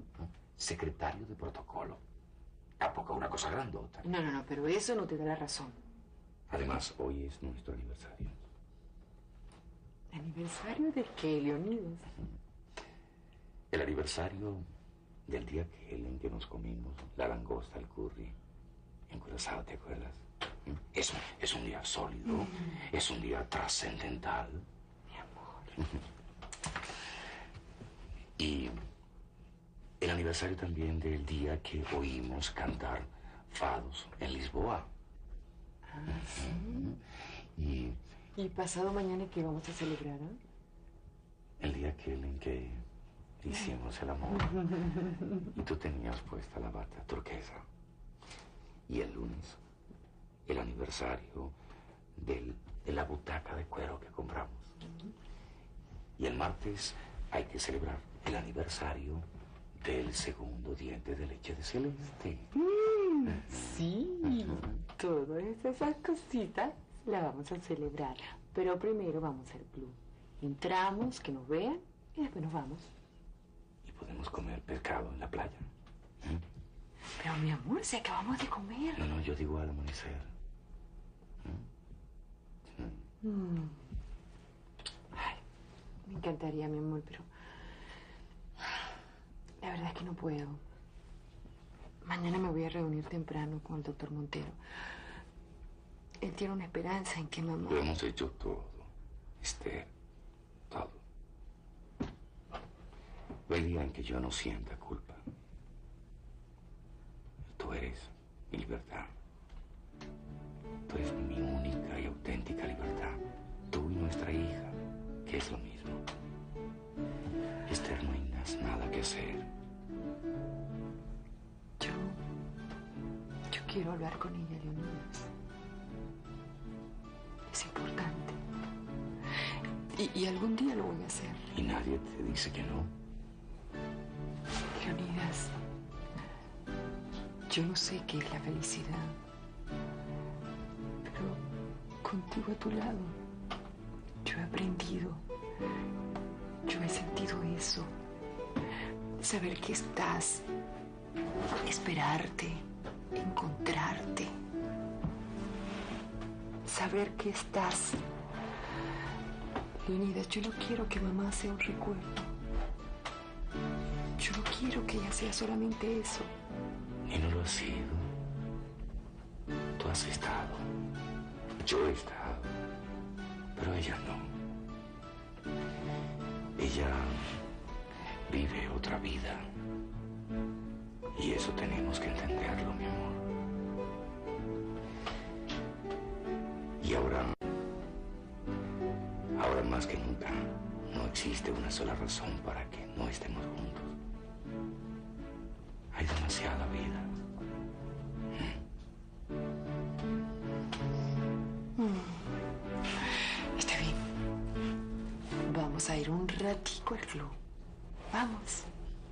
¿No? Secretario de protocolo. Tampoco una cosa grandota. No, no, no, pero eso no te da la razón. Además, hoy es nuestro aniversario. ¿Aniversario de qué, Leonidas? El aniversario del día aquel en que nos comimos la langosta al curry en Curazao, ¿te acuerdas? ¿Mm? Es, es un día sólido, es un día trascendental. Mi amor. Y el aniversario también del día que oímos cantar fados en Lisboa. Ah, Y ¿Y pasado mañana qué vamos a celebrar? ah? el día aquel en que hicimos el amor y tú tenías puesta la bata turquesa. Y el lunes, el aniversario del- de la butaca de cuero que compramos. Y el martes hay que celebrar el aniversario del segundo diente de leche de celeste. Sí, todas esas cositas las vamos a celebrar. Pero primero vamos al club. Entramos, que nos vean y después nos vamos. Pescado en la playa. Pero mi amor, si acabamos de comer. No, no, yo digo al amanecer. Mm. Ay, me encantaría, mi amor, pero la verdad es que no puedo. Mañana me voy a reunir temprano con el doctor Montero. Él tiene una esperanza en que mamá... Lo hemos hecho todo, Esther. Todo. El día en que yo no sienta culpa. Tú eres mi libertad. Tú eres mi única y auténtica libertad. Tú y nuestra hija, que es lo mismo. Esther, no hay nada que hacer. Yo... Yo quiero hablar con ella, Leonidas. Es importante. Y, y algún día lo voy a hacer. Y nadie te dice que no. Leonidas, yo no sé qué es la felicidad, pero contigo a tu lado, yo he aprendido, yo he sentido eso, saber que estás, esperarte, encontrarte, saber que estás. Leonidas, yo no quiero que mamá sea un recuerdo. Yo no quiero que ella sea solamente eso. Y no lo has sido. Tú has estado. Yo he estado. Pero ella no. Ella vive otra vida. Y eso tenemos que entenderlo, mi amor. Y ahora, ahora más que nunca, no existe una sola razón para que no estemos juntos. Hay demasiada vida. Está bien. Vamos a ir un ratico al club. Vamos.